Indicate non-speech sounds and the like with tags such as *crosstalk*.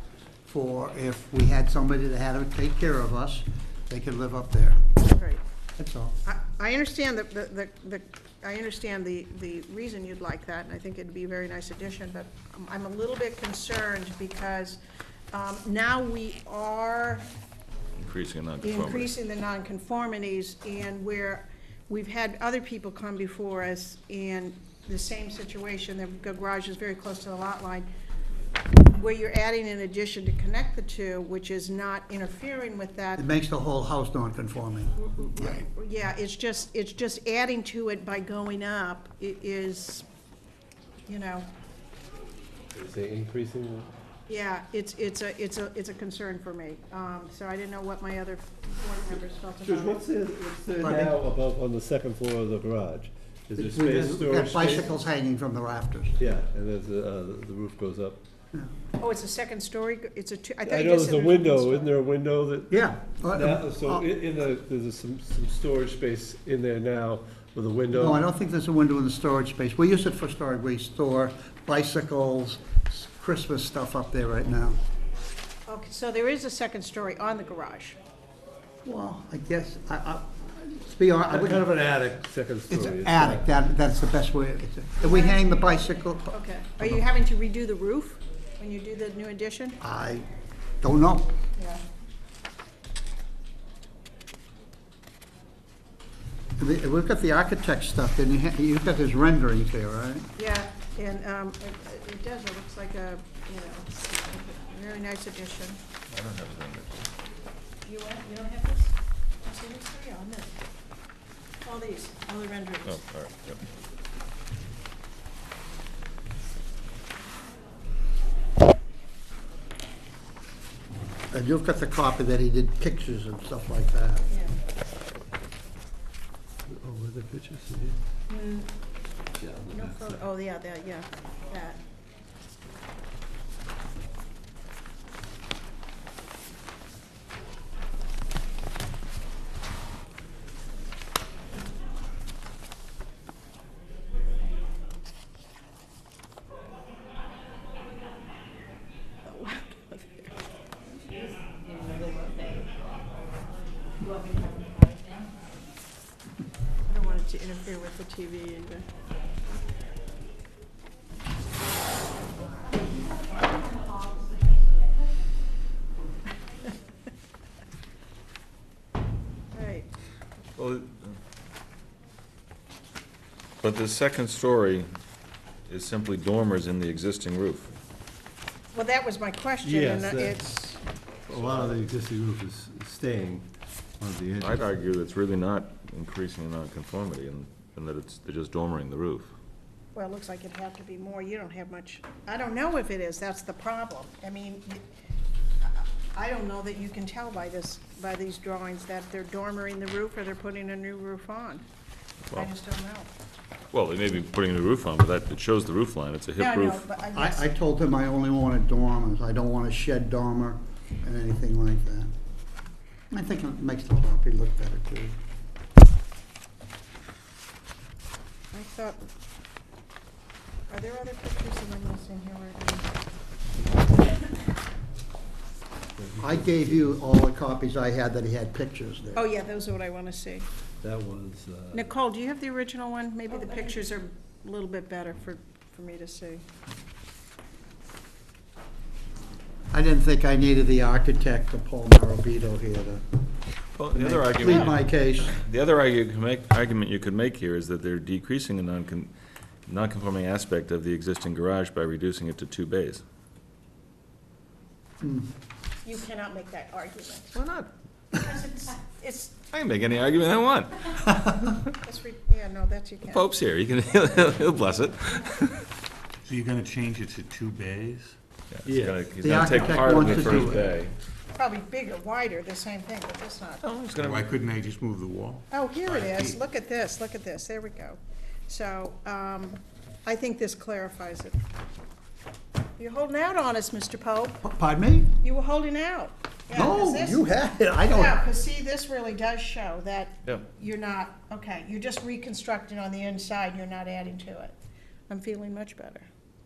for if we had somebody that had to take care of us, they could live up there. Right. That's all. I- I understand the, the, the- the, I understand the, the reason you'd like that, and I think it'd be a very nice addition, but I'm- I'm a little bit concerned because um, now we are Increasing non-conformity. increasing the nonconformities, and where we've had other people come before us in the same situation, their garage is very close to the lot line, where you're adding an addition to connect the two, which is not interfering with that, It makes the whole house non-conforming. Yeah, it's just, it's just adding to it by going up i- is, you know, Is it increasing? yeah, it's, it's a, it's a, it's a concern for me. Um, so I didn't know what my other board members felt George, about what's it. there, what's there Pardon me? now above, on the second floor of the garage? Is there We've space, got- we've storage got space? Bicycles hanging from the rafters. Yeah, and there's, a- uh, the roof goes up. Oh, it's a second story, g- it's a two, I thought I you know just said. there's a there's window, one isn't there a window that? Yeah. Now- So Uh, i- in the, there's a some, some storage space in there now with a window? No, I don't think there's a window in the storage space. We use it for storage. We store bicycles, s- Christmas stuff up there right now. story. Okay, so there is a second story on the garage. Well, I guess, I, I, to be honest, I Kind wouldn't, of an attic, second story. it's an not- attic. That, that's the best way. it's a- And we hang the bicycle. Okay. Are you having to redo the roof when you do the new addition? I don't know. Yeah. The- We've got the architect stuff, then you ha- you've got his renderings there, right? Yeah, and, um, it- it, it does, it looks like a, you know, very nice addition. I don't have a number. You want, you don't have this? Oh, see, these three on this. All these, all the renderings. Oh, all right, yep. And you've got the copy that he did pictures and stuff like that. Yeah. Oh, were there pictures Mm, here? No photo, oh, yeah, that, yeah, that. *laughs* Oh, wow. I don't want it to interfere with the TV and the. Right, Well, it- uh, But the second story is simply dormers in the existing roof. well, that was my question, Yes, and that- it's, A lot of the existing roof is staying on the edges. I'd argue that's really not increasing the nonconformity and, and that it's, they're just dormering the roof. well, it looks like it'd have to be more, you don't have much, I don't know if it is, that's the problem. I mean, I don't know that you can tell by this, by these drawings that they're dormering the roof or they're putting a new roof on. I Well- just don't know. Well, they may be putting a roof on, but that, it shows the roof line, it's a No, hip no, roof. but I guess. I, I told him I only wanted dormers, I don't want a shed dormer and anything like that. I think it makes the property look better too. I thought, are there other pictures that I'm missing here? Where- I gave you all the copies I had that he had pictures Oh, there. yeah, those are what I want to see. That was, uh. Nicole, do you have the original one? Maybe the pictures are a little bit better for, for me to see. I didn't think I needed the architect to Paul Marabito here to Well, the other plead my argument, case. the other argu- you can make- argument you could make here is that they're decreasing the non non-conforming aspect of the existing garage by reducing it to two bays. You cannot make that argument. Why not? Because *laughs* it's, it's, I can make any argument I want. it's re- yeah, no, that you can't. Pope's here, he can, *laughs* he'll, he'll bless it. So you're gonna change it to two bays? He's Yeah. gonna, he's The gonna take architect part of wants the to do first it. bay. Probably bigger, wider, the same thing, but it's not. Oh, he's Why gonna, couldn't they just move the wall? Oh, here it Five is. feet. Look at this, look at this. There we go. So, um, I think this clarifies it. You're holding out on us, Mr. Pope. Pardon me? You were holding out. Yeah, No, 'cause this- you had it, I Yeah, don't, because see, this really does show that Yeah. you're not, okay, you're just reconstructing on the inside, you're not adding to it. I'm feeling much better.